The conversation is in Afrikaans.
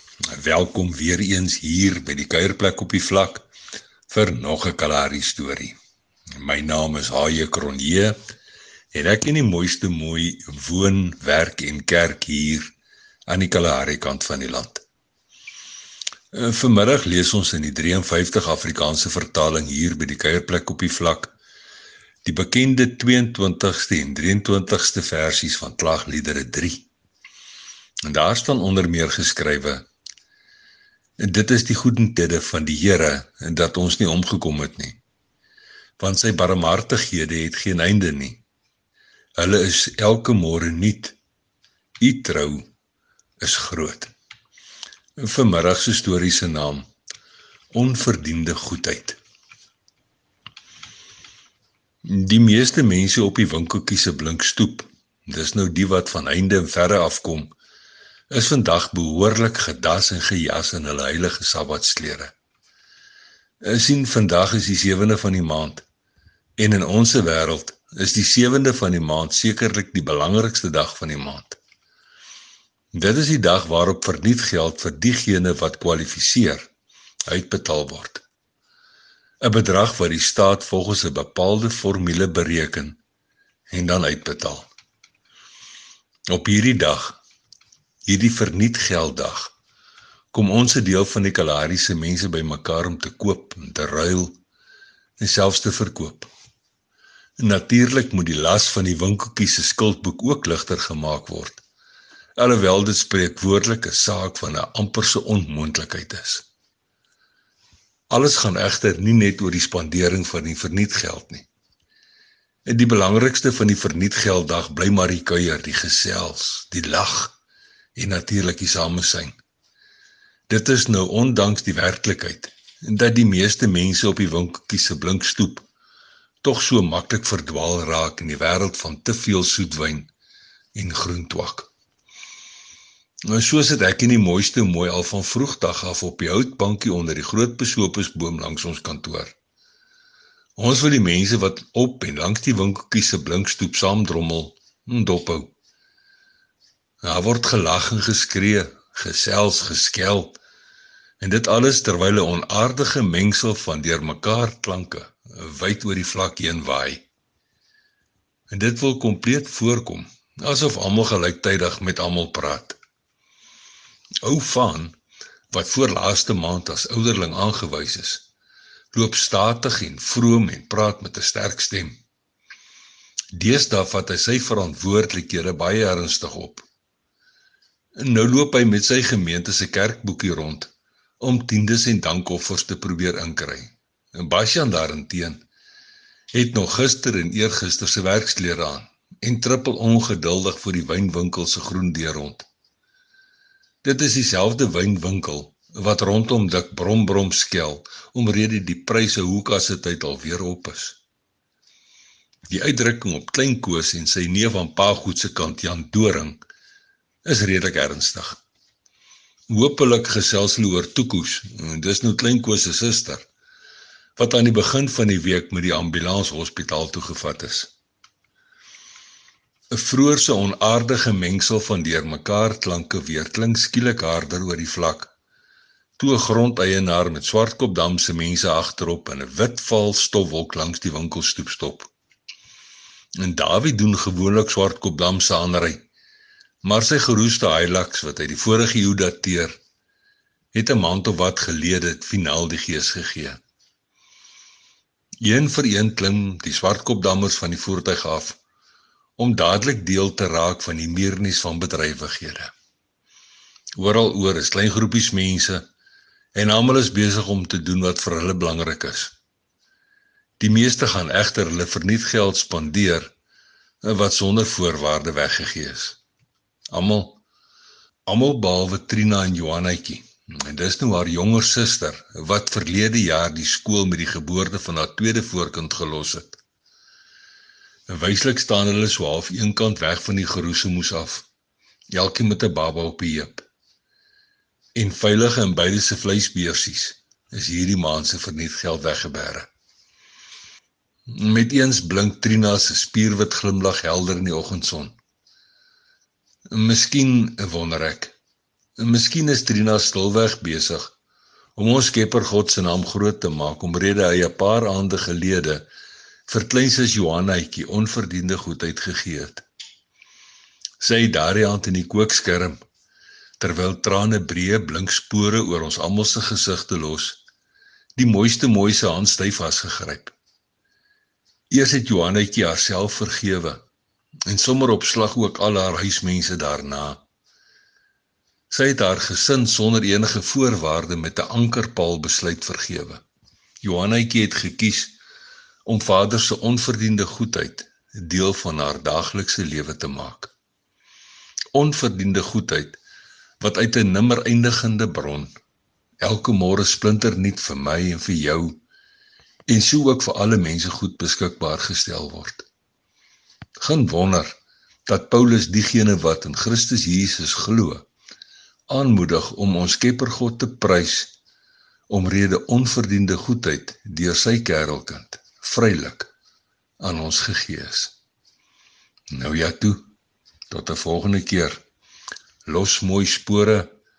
Welkom weer eens hier by die kuierplek op die vlak vir nog 'n Kalahari storie. My naam is Haie Kronje en ek in die mooiste mooi woon, werk en kerk hier aan die Kalahari kant van die land. Eh, vanmiddag lees ons in die 53 Afrikaanse vertaling hier by die kuierplek op die vlak die bekende 22ste en 23ste versies van Klagliedere 3. En daar staan onder meer geskrywe: En dit is die goedendede van die Here en dat ons nie omgekom het nie. Want sy barmhartighede het geen einde nie. Hulle is elke môre nuut. U trou is groot. Vanmiddag se storie se naam: Onverdiende goedheid. Die meeste mense op die winkeltjie se blink stoep, dis nou die wat van einde en verre afkom, is vandag behoorlik gedas en gejas in hulle heilige sabbatsklere. Ons sien vandag is die 7de van die maand en in ons wêreld is die 7de van die maand sekerlik die belangrikste dag van die maand. Dit is die dag waarop verniet geld vir diegene wat kwalifiseer uitbetaal word. 'n Bedrag wat die staat volgens 'n bepaalde formule bereken en dan uitbetaal. Op hierdie dag hierdie verniet gelddag kom ons 'n deel van die Kalahariese mense bymekaar om te koop en te ruil en selfs te verkoop. Natuurlik moet die las van die winkeltjie se skuldboek ook ligter gemaak word. Alhoewel dit spreekwoordelik 'n saak van 'n amperse onmoontlikheid is. Alles gaan egter nie net oor die spandering van die verniet geld nie. En die belangrikste van die verniet gelddag bly maar die kuier, die gesels, die lag en natuurlik die samesyn. Dit is nou ondanks die werklikheid dat die meeste mense op die winkeltjie se blink stoep tog so maklik verdwaal raak in die wêreld van te veel soetwyn en groentwak. Nou soos dit ek in die mooiste mooi al van vroegdag af op die houtbankie onder die groot besopersboom langs ons kantoor. Ons wil die mense wat op en langs die winkeltjie se blink stoep saamdrommel dophou. Daar word gelag en geskree, gesels, geskel. En dit alles terwyl 'n onaardige mengsel van deurmekaar klanke wyd oor die vlak heen waai. En dit wil kompleet voorkom, asof almal gelyktydig met almal praat. Ou van wat voor laaste maand as ouderling aangewys is, loop statig en vroom en praat met 'n sterk stem. Deesdae vat hy sy verantwoordelikhede baie ernstig op. En nou loop hy met sy gemeente se kerkboekie rond om tiendes en dankoffers te probeer inkry. En Basjan daarenteen het nog gister en eergister se werksklere aan en trippel ongeduldig voor die wynwinkel se groen deur rond. Dit is dieselfde wynwinkel wat rondom dik brom brom skel omrede die pryse hoek as dit alweer op is. Die uitdrukking op klein koos en sy neef aan pa goed se kant Jan Doring is redelik ernstig. Hoopelik gesels hulle oor toekoes. Dis nou klein Koos se suster wat aan die begin van die week met die ambulans hospitaal toe gevat is. 'n Vroorse onaardige mengsel van deurmekaar klanke weer klink skielik harder oor die vlak. Toe 'n grondeienaar met Swartkopdam se mense agterop in 'n wit val stofwolk langs die winkelstoep stop. En Dawie doen gewoonlik Swartkopdam se aanry maar sy geroeste Hilux wat hy die vorige eeu dateer, het 'n maand of wat gelede finaal die gees gegee. Een vir een klim die swartkopdammers van die voertuig af om dadelik deel te raak van die meernies van bedrywighede. Oral oor is klein groepies mense en almal is besig om te doen wat vir hulle belangrik is. Die meeste gaan egter hulle verniet geld spandeer wat sonder voorwaarde weggegee is. Almal almal behalwe Trina en Johannetjie. En dis nou haar jonger suster wat verlede jaar die skool met die geboorte van haar tweede voorkind gelos het. En wyslik staan hulle so half eenkant weg van die geroese moes af. Elkeen met 'n baba op die heup. En veilige in beide se vleisbeursies is hierdie maand se verniet geld weggebere. Met eens blink Trina se spierwit glimlag helder in die oggendson. Miskien wonder ek En miskien is Trina stilweg besig om ons Skepper God se naam groot te maak omrede hy 'n paar aande gelede vir kleinsus Johannetjie onverdiende goedheid gegee het. Sy het daardie aand in die kookskerm terwyl trane breë blink spore oor ons almal se gesigte los, die mooiste mooi se hand styf vasgegryp. Eers het Johannetjie haarself vergewe en sommer op slag ook al haar huismense daarna. Sy het haar gesin sonder enige voorwaarde met 'n ankerpaal besluit vergewe. Johannetjie het gekies om Vader se onverdiende goedheid deel van haar daaglikse lewe te maak. Onverdiende goedheid wat uit 'n nimmer eindigende bron elke môre splinternuut vir my en vir jou en sou ook vir alle mense goed beskikbaar gestel word. Geen wonder dat Paulus diegene wat in Christus Jesus glo aanmoedig om ons Skepper God te prys omrede onverdiende goedheid deur sy kerelkind vrylik aan ons gegee is. Nou ja toe, tot 'n volgende keer. Los mooi spore